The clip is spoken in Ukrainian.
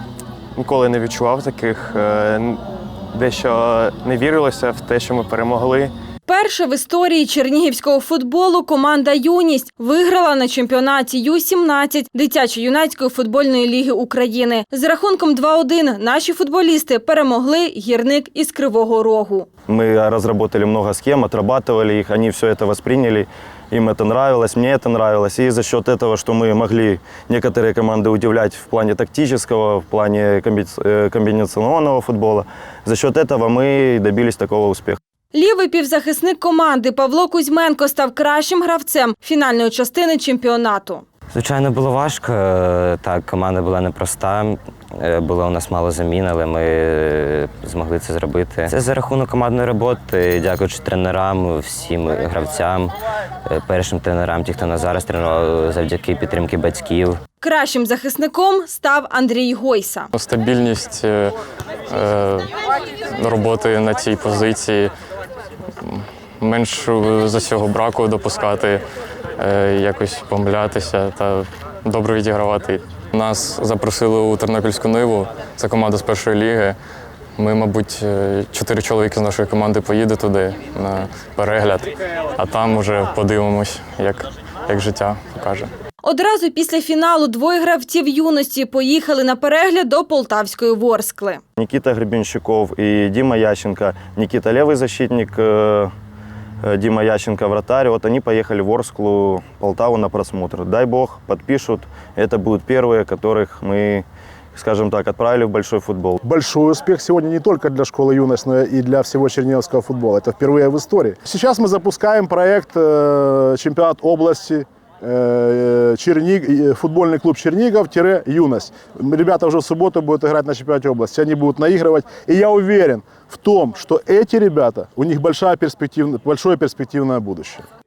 ніколи не відчував таких. Е, дещо не вірилося в те, що ми перемогли. Перша в історії чернігівського футболу команда Юність виграла на чемпіонаті Ю-17 дитячо-юнацької футбольної ліги України. З рахунком 2-1 наші футболісти перемогли гірник із Кривого Рогу. Ми розробили багато схем, отрабатували їх, вони все це восприйняли им это нравилось, мне это нравилось. И за счет этого, что мы могли некоторые команды удивлять в плане тактического, в плане э, комбинационного футбола, за счет этого мы добились такого успеха. Лівий півзахисник команди Павло Кузьменко став кращим гравцем фінальної частини чемпіонату. Звичайно, було важко. Е, так, команда була непроста. Е, Було у нас мало замін, але ми е, змогли це зробити. Це за рахунок командної роботи, дякуючи тренерам, всім гравцям, е, першим тренерам, ті, хто нас зараз тренував, завдяки підтримки батьків. Кращим захисником став Андрій Гойса. Стабільність е, роботи на цій позиції, менш за цього браку допускати, е, якось помилятися та добре відігравати. Нас запросили у Тернопільську ниву. Це команда з першої ліги. Ми, мабуть, е, чотири чоловіки з нашої команди поїде туди на перегляд, а там уже подивимось, як, як життя покаже. Одразу після фіналу двоє гравців юності поїхали на перегляд до полтавської ворскли. Нікіта Гребінщиков і Діма Ященка. Нікіта лівий защитник. Е, Э, Дима Ященко, вратарь, вот они поехали в Орсклу, Полтаву на просмотр. Дай бог, подпишут. Это будут первые, которых мы скажем так, отправили в большой футбол. Большой успех сегодня не только для школы юность, но и для всего черневского футбола. Это впервые в истории. Сейчас мы запускаем проект э, «Чемпионат области Е, е, Черниг, е, футбольный клуб Чернигов-Юность. Ребята уже в субботу будут играть на чемпионате области. Они будут наигрывать. И я уверен в том, что эти ребята, у них большая перспективная, большое перспективное будущее.